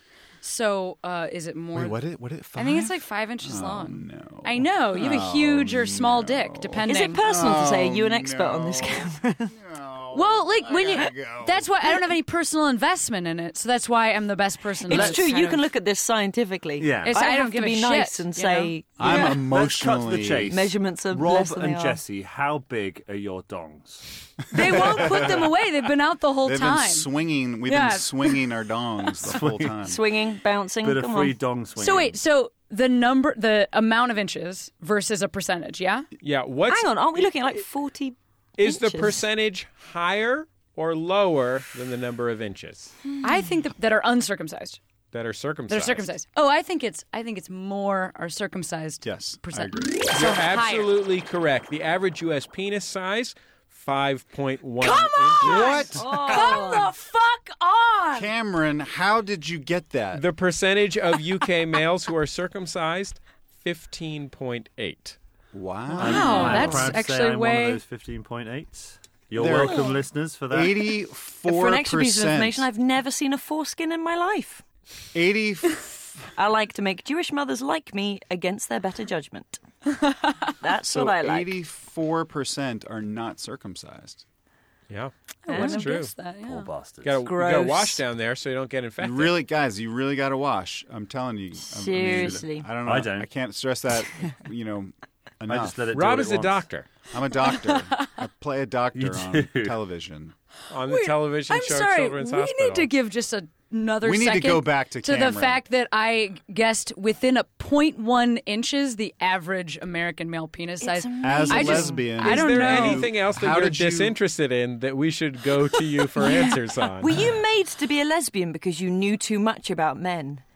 So uh, is it more? Wait, what? It what? It I five? Oh, think it's like five inches long. no. I know you have a huge or small dick, depending. Is it personal to say? Are Oh, you an expert on this, Cameron? well, like when you. gotta go. That's why I don't have any personal investment in it, so that's why I'm the best person. it's to true. kind You of- can look at this scientifically. Yeah. It's- I, I have don't to give a be shit, nice and you say I'm Yeah. emotionally. Let's cut to the chase. measurements are Rob less than and they are. Jesse, how big are your dongs? they won't put them away. They've been out the whole They've time. been swinging. We've Yeah. been swinging our dongs the whole time. swinging, bouncing. Bit of Mm, come free on. dong swing. so wait, so the number, the amount of inches versus a percentage, yeah? Yeah, what's Hang on, aren't we looking at like forty? is the inches? percentage higher or lower than the number of inches I think that, that are uncircumcised. that are circumcised? That are circumcised. Oh, I think it's I think it's more are circumcised. Yes, I percent. agree. So You're higher. absolutely correct. The average US penis size, 5.1 Come on! inches. Come Oh. the fuck on! Cameron, how did you get that? The percentage of UK males who are circumcised, 15.8. wow. Wow, I'm that's proud to say actually I'm way- One of those 15.8s. You're There- welcome, listeners, for that. uh, For Eighty-four an extra piece of information, percent. I've never seen a foreskin in my life. Eighty. I like to make Jewish mothers like me against their better judgment. That's So what I like. eighty-four percent are not circumcised. Yeah. I That's wouldn't have true. guessed that. Yeah. Poor bastards. You gotta, you gotta Gross. wash down there so you don't get infected. You really, guys, you really got to wash. I'm telling you. I mean, Seriously. I don't know. I don't. I can't stress that. You know, Enough. just let it do Rob what is it a wants. doctor I'm a doctor. I play a doctor on do. television. on the Wait, television I'm show sorry. Children's we Hospital. need to give just a- another We need to second go back to the Cameron. fact that I guessed within a 0.1 inches the average American male penis size. As a I just- lesbian, I is don't there know. anything else that How you're did you- disinterested in that we should go to you for answers on? Were you made to be a lesbian because you knew too much about men?